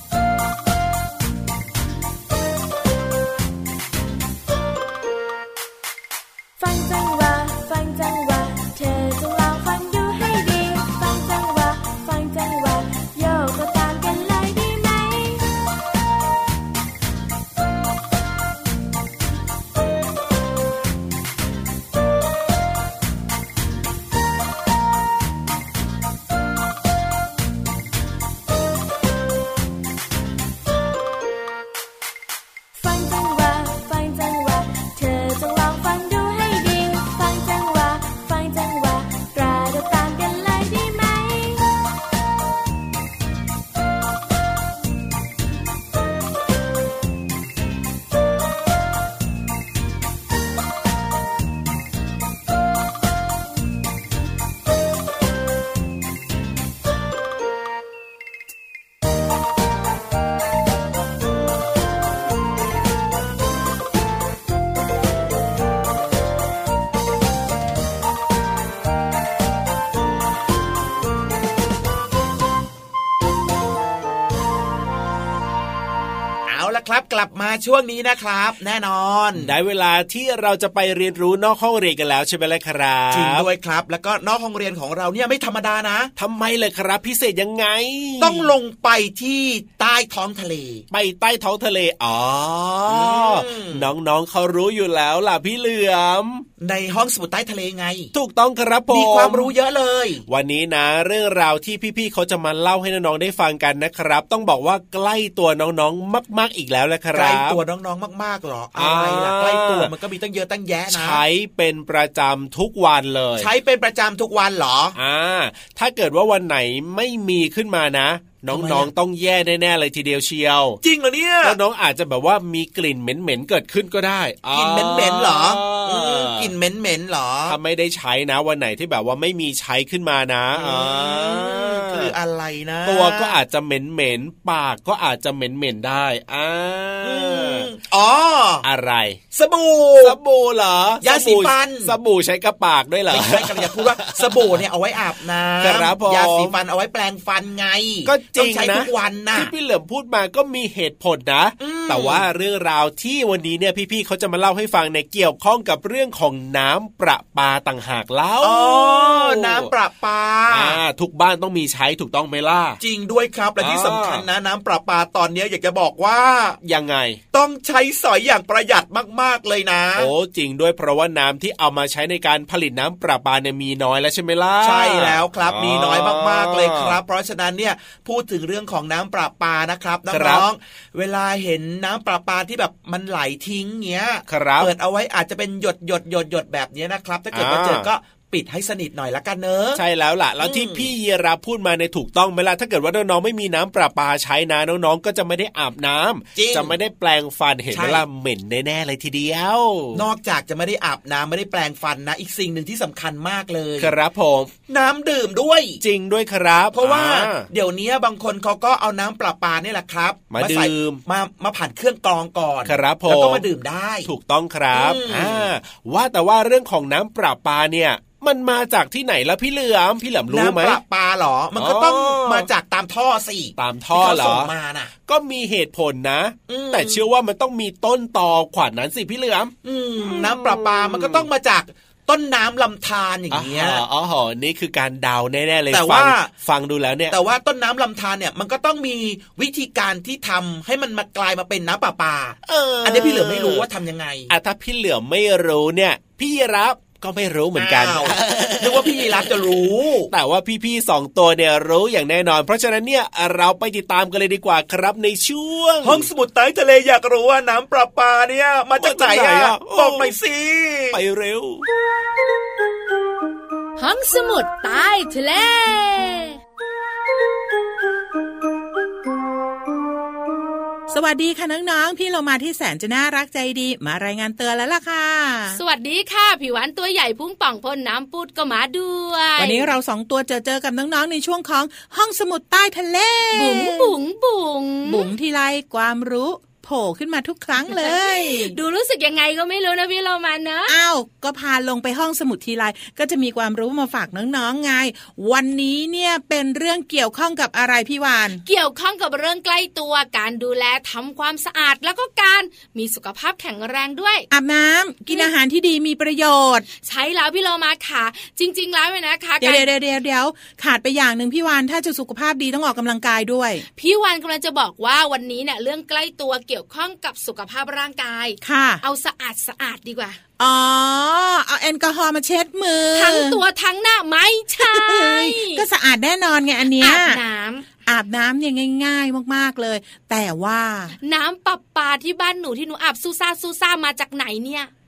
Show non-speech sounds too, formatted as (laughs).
ฟังจังหวะ ฟังจังหวะ เธอจงลองฟังดูให้ดี ฟังจังหวะ ฟังจังหวะ โยกก็ตามกันเลยดีไหม ฟังจังหวะ ฟังจังหวะ เธอจงลองฟังดูให้ดี ฟังจังหวะ ฟังจังหวะกระโดดตามกันเลยได้ไหม เอาละครับ กลับมาช่วงนี้นะครับ แน่นอน ได้เวลาที่เราจะไปเรียนรู้นอกห้องเรียนกันแล้วใช่ไหมล่ะครับ จริงด้วยครับ แล้วก็นอกห้องเรียนของเราเนี่ยไม่ธรรมดานะ ทำไมเลยครับ พิเศษยังไง ต้องลงไปที่ใต้ท้องทะเล ไปใต้ท้องทะเล อ๋ออ ม น้องๆเขารู้อยู่แล้วล่ะพี่เหลือม ในห้องสมุดใต้ทะเลไง ถูกต้องครับผม มีความรู้เยอะเลย วันนี้นะ เรื่องราวที่พี่ๆเขาจะมาเล่าให้น้องๆได้ฟังกันนะครับ ต้องบอกว่าใกล้ตัวน้องๆ มาก ๆอีกแล้วแหละค ใกล้ รับ ตัวน้องๆมากๆหรออะไรล่ะ อ่า ใกล้ตัวมันก็มีตั้งเยอะตั้งแยะนะ ใช้เป็นประจำทุกวันเลย ใช้เป็นประจำทุกวันเหรอ อ่าถ้าเกิดว่าวันไหนไม่มีขึ้นมานะ น้องๆต้องแย่แน่ๆเลยทีเดียวเชียว จริงเหรอเนี่ย แล้วน้องอาจจะแบบว่ามีกลิ่นเหม็นๆเกิดขึ้นก็ได้ กลิ่นเหม็นๆเหรออื าม กลิ่นเหม็นๆเหรอ ถ้าไม่ได้ใช้นะ วันไหนที่แบบว่าไม่มีใช้ขึ้นมานะอ่า อืม คืออะไรนะ ตัวก็อาจจะเหม็นเหม็นๆปากก็อาจจะเหม็นเหม็นๆได้อ่า อืมอ๋อ อะไร สบู่ สบู่เหรอย าสีฟัน สบู่ใช้กับปากด้วยเหรอ ไม่ใช่กำลังจะพูดว่าสบู่เนี่ยเอาไว้อาบน้ ครับผม ำยาสีฟันเอาไว้แปรงฟันไง ก็จริ ต้อง งใช้ นะ ทุกวันนะ ที่พี่เหลิมพูดมาก็มีเหตุผลนะ อืม แต่ว่าเรื่องราวที่วันนี้เนี่ยพี่ๆเขาจะมาเล่าให้ฟังเนี่ยเกี่ยวข้องกับเรื่องของน้ำประปาต่างหากแล้ว อ๋อน้ำประปา อ่าทุกบ้านต้องมีใช้ถูกต้องไหมล่ะ จริงด้วยครับและที่ อ่า สำคัญนะน้ำประปาตอนเนี้ยอยากจะบอกว่า ยังไง ต้องใช้สอยอย่างประหยัดมากๆเลยนะ โอ้จริงด้วยเพราะว่าน้ำที่เอามาใช้ในการผลิตน้ำประปาเนี่ยมีน้อยแล้วใช่ไหมล่ะ ใช่แล้วครับมีน้อยมากๆเลยครับ อ๋ เพราะฉะนั้นเนี่ยพูดถึงเรื่องของน้ำประปานะครับน ครั้ บ องๆเวลาเห็นน้ำประปาที่แบบมันไหลทิ้งเงี้อยครับ เปิดเอาไว้อาจจะเป็นหยดหยดหยดหยดแบบเนี้ยนะครับ ถ้าเกิดว่า อ่า เจอก็ปิดให้สนิทหน่อยละกันเนอะ (laughs) ใช่แล้วล่ะ แล้วที่ อืม พี่ยีราฟพูดมาในยถูกต้องไหมล่ะ ถ้าเกิดว่าน้องๆไม่มีน้ำประปาใช้นะน้องๆก็จะไม่ได้อาบน้ำ จริง จะไม่ได้แปลงฟันเห็น ใช่ เวลาเหม็นแน่ๆเลยทีเดียว นอกจากจะไม่ได้อาบน้ำไม่ได้แปรงฟันนะ อีกสิ่งหนึ่งที่สำคัญมากเลย ครับผม น้ำดื่มด้วย จริงด้วยครับ เพราะว่า อ่ เดี๋ยวนี้บางคนเขาก็เอาน้ำประปาเนี่ยแหละครับ มา ใส่ ดื่ม มามาผ่านเครื่องกรองก่อน ครับผม แล้วก็มาดื่มได้ ถูกต้องครับ อืม อ่าว่าแต่ว่าเรื่องของน้ำประปาเนี่ย มันมาจากที่ไหนล่ะพี่เหลือมพี่เหลือมรู้ไหม น้ำประปาเหรอ มันก็ อ๋อ ต้องมาจากตามท่อสิ ตามท่อ ที่ เหรอ เขาส่งมาน่ะ ก็มีเหตุผลนะ อืม แต่เชื่อว่ามันต้องมีต้นตอขวานนั้นสิพี่เหลือม อืมน้ำประปามันก็ต้องมาจากต้นน้ำลำธารอย่างเงี้ย อ๋ออ๋อหอนี่คือการเดาแน่ๆเลย แต่ ฟัง ว่า ฟังดูแล้วเนี่ย แต่ว่าต้นน้ำลำธารเนี่ยมันก็ต้องมีวิธีการที่ทำให้มันมากลายมาเป็นน้ำประปา เอออั อันนี้พี่เหลือไม่รู้ว่าทำยังไง อ่ะถ้าพี่เหลือไม่รู้เนี่ย พี่รับก็ไม่รู้เหมือนกัน (laughs) าวนึกว่าพี่ยีรับจะรู้ แต่ว่าพี่ๆสองตัวเนี่ยรู้อย่างแน่นอน เพราะฉะนั้นเนี่ยเราไปติดตามกันเลยดีกว่าครับในช่วง ห้องสมุดใต้ทะเลอยากรู้ว่าน้ำประปาเนี่ยมาจากไหน มาจากไหน อะ อะ บอกหน่อยสิ ไปเร็ว ห้องสมุดใต้ทะเล สวัสดีค่ะน้องๆ พี่เรามาที่แสนจะน่ารักใจดีมารายงานเตือนแล้วล่ะค่ะ สวัสดีค่ะผิวหวานตัวใหญ่พุ่งป่องพ่นน้ำปูดก็มาด้วย วันนี้เราสองตัวเจอเจอกับน้องๆ ในช่วงของห้องสมุดใต้ทะเล บุ๋งบุ๋งบุ๋ง บุ๋งทีไรความรู้โผล่ขึ้นมาทุกครั้งเลย ดูรู้สึกยังไงก็ไม่รู้นะพี่เรามานะ อ้าวก็พาลงไปห้องสมุดทีไรก็จะมีความรู้มาฝากน้องๆไง วันนี้เนี่ยเป็นเรื่องเกี่ยวข้องกับอะไรพี่วาน เกี่ยวข้องกับเรื่องใกล้ตัวการดูแลทำความสะอาดแล้วก็การมีสุขภาพแข็งแรงด้วย อาบน้ำกินอาหารที่ดีมีประโยชน์ ใช้แล้วพี่เรามาค่ะ จริง ๆ แล้วเนี่ยนะคะ เดี๋ย กาว ร เดี๋ยวเดี๋ยวเดี๋ยวขาดไปอย่างหนึ่งพี่วานถ้าจะสุขภาพดีต้องออกกำลังกายด้วย พี่วานกำลังจะบอกว่าวันนี้เนี่ยเรื่องใกล้ตัวเกี่ยวข้องกับสุขภาพร่างกาย ค่ะ เอาสะอาดสะอาดดีกว่า อ๋อ เอาแอลกอฮอล์มาเช็ดมือ ทั้งตัวทั้งหน้าไม่ใช่ เอ้ยก็สะอาดแน่นอนไงอันเนี้ย อาบน้ำ อาบน้ำเนี่ยง่าย ๆ มากๆเลย แต่ว่า น้ำประปาที่บ้านหนูที่หนูอาบซูซ่าซูซ่ามาจากไหนเนี่ย